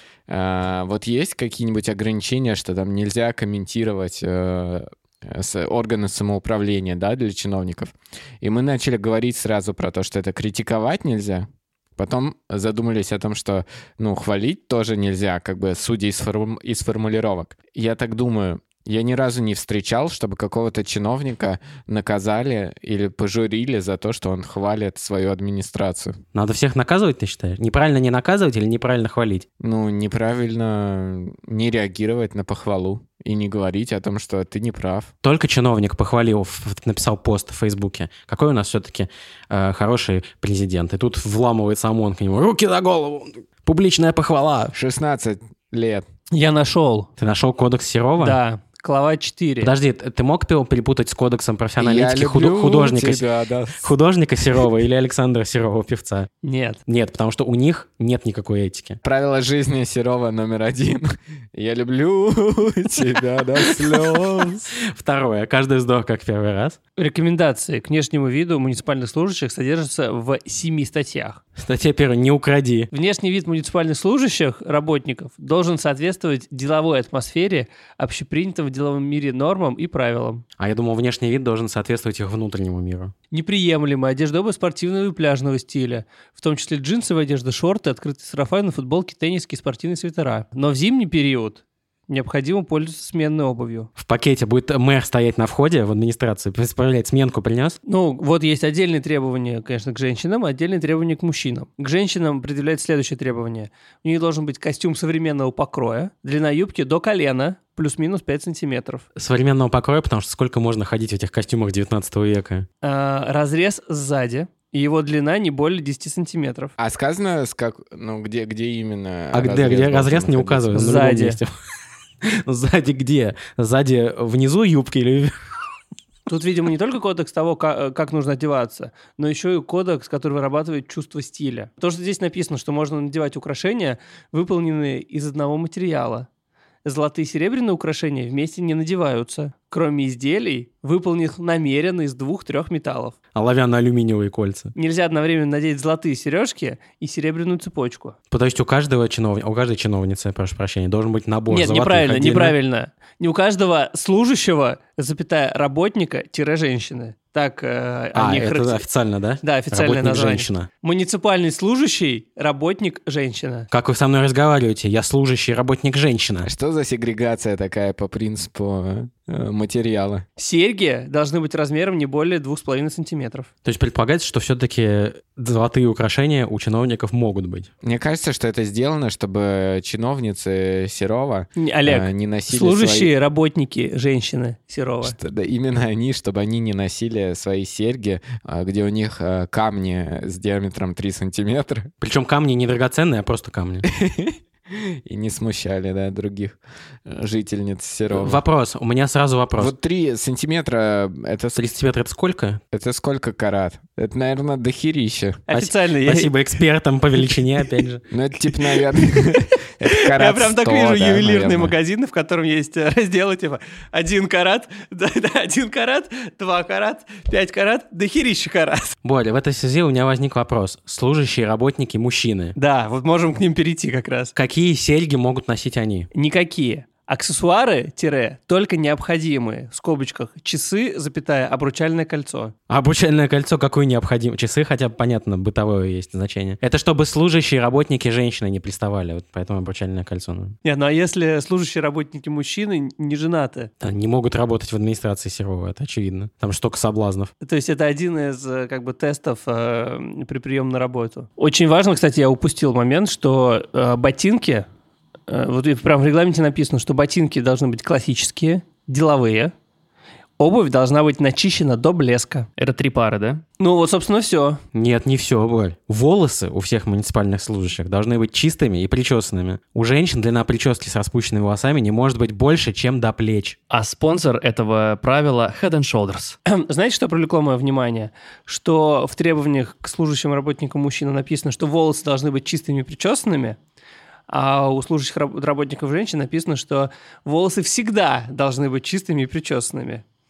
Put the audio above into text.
А, вот есть какие-нибудь ограничения, что там нельзя комментировать э, с- органы самоуправления, да, для чиновников? И мы начали говорить сразу про то, что это критиковать нельзя. Потом задумались о том, что, ну, хвалить тоже нельзя, как бы, судя из, форм- из формулировок. Я так думаю, я ни разу не встречал, чтобы какого-то чиновника наказали или пожурили за то, что он хвалит свою администрацию. Надо всех наказывать, ты считаешь? Неправильно не наказывать или неправильно хвалить? Ну, неправильно не реагировать на похвалу и не говорить о том, что ты не прав. Только чиновник похвалил, ф- ф- написал пост в Фейсбуке. Какой у нас все-таки хороший президент. И тут вламывается ОМОН к нему. Руки за голову! Публичная похвала! 16 лет. Я нашел. Ты нашел кодекс Серова? Да, глава 4. Подожди, т- ты мог пил- перепутать с кодексом Я профессионалистики худо- люблю художника, С- тебя, да. художника Серова или Александра Серова, певца? Нет. Нет, потому что у них нет никакой этики. Правило жизни Серова номер один. Я люблю тебя до слез. Второе. Каждый сдох как первый раз. Рекомендации к внешнему виду муниципальных служащих содержатся в семи статьях. Статья первая. Не укради. Внешний вид муниципальных служащих, работников, должен соответствовать деловой атмосфере, общепринятым в деловом мире нормам и правилам. А я думал, внешний вид должен соответствовать их внутреннему миру. Неприемлемы одежда обувь спортивного и пляжного стиля, в том числе джинсовая одежда, шорты, открытые сарафаны, футболки, тенниски, и спортивные свитера. Но в зимний период необходимо пользоваться сменной обувью. В пакете будет мэр стоять на входе в администрацию, исправлять сменку принес. Ну, вот есть отдельные требования, конечно, к женщинам, а отдельные требования к мужчинам. К женщинам определяет следующее требование. У них должен быть костюм современного покроя, длина юбки до колена, плюс-минус 5 сантиметров. Современного покроя, потому что сколько можно ходить в этих костюмах 19 века. А, разрез сзади, и его длина не более 10 сантиметров. А сказано, с как, ну, где, где именно? А где, где должен разрез не находиться? Ну, указывают. на Сзади. любом месте. Ну, Сзади где? Сзади внизу юбки или... Тут, видимо, не только кодекс того, ка- э, как нужно одеваться, но еще и кодекс, который вырабатывает чувство стиля. То, что здесь написано, что можно надевать украшения, выполненные из одного материала. Золотые и серебряные украшения вместе не надеваются, кроме изделий, выполненных намеренно из двух-трех металлов. Оловянно-алюминиевые кольца. Нельзя одновременно надеть золотые сережки и серебряную цепочку. Потому что у каждого чиновника, у каждой чиновницы, прошу прощения, должен быть набор Нет, золотых неправильно, отдельно. неправильно. Не у каждого служащего, запятая, работника-женщины. Так э, А, они это характеризуют. официально, да? Да, официальное Работник название. женщина. Муниципальный служащий, работник, женщина. Как вы со мной разговариваете? Я служащий работник женщина. Что за сегрегация такая по принципу э, материала? Серьги должны быть размером не более 2,5 сантиметров. То есть предполагается, что все-таки золотые украшения у чиновников могут быть. Мне кажется, что это сделано, чтобы чиновницы Серова Не, э, Олег, не носили служащие, работники, женщины, Серова. Что- да, именно они, чтобы они не носили свои серьги, а, где у них а, камни с диаметром 3 сантиметра, Причем камни не драгоценные, а просто камни. и не смущали, да, других э, жительниц Серова. Вопрос. У меня сразу вопрос. Вот 3 сантиметра, э, это, с- 30 метров это сколько? это сколько карат? Это, наверное, дохерища. Официально я... Спасибо экспертам по величине, опять же. Ну, это типа, наверное, это Я карат прям так 100, вижу да, ювелирные наверное. магазины, в котором есть э, разделы типа один карат, да, да, один карат, два карат, пять карат, да херища карат. Боря, в этой связи у меня возник вопрос. Служащие, работники, мужчины. Да, вот можем к ним перейти как раз. Какие серьги могут носить они? Никакие. Аксессуары, тире, только необходимые, в скобочках, часы, запятая, обручальное кольцо. А Обручальное кольцо какое необходимо? Часы хотя бы, понятно, бытовое есть значение. Это чтобы служащие, работники, женщины не приставали. Вот поэтому обручальное кольцо. ну. Не, ну а если служащие работники мужчины не женаты? Да, не могут работать в администрации Серова, это очевидно. Там столько соблазнов. То есть это один из э, как бы тестов э, при приеме на работу. Очень важно, кстати, я упустил момент, что э, ботинки, э, вот и прям в регламенте написано, что ботинки должны быть классические, деловые, обувь должна быть начищена до блеска. Это три пары, да? Ну вот, собственно, все. Нет, не все, Борь. Волосы у всех муниципальных служащих должны быть чистыми и причесанными. У женщин длина прически с распущенными волосами не может быть больше, чем до плеч. А спонсор этого правила Head and Shoulders. Знаете, что привлекло мое внимание? Что в требованиях к служащим работникам мужчина написано, что волосы должны быть чистыми и причесанными, а у служащих раб- работников женщин написано, что волосы всегда должны быть чистыми и причесанными.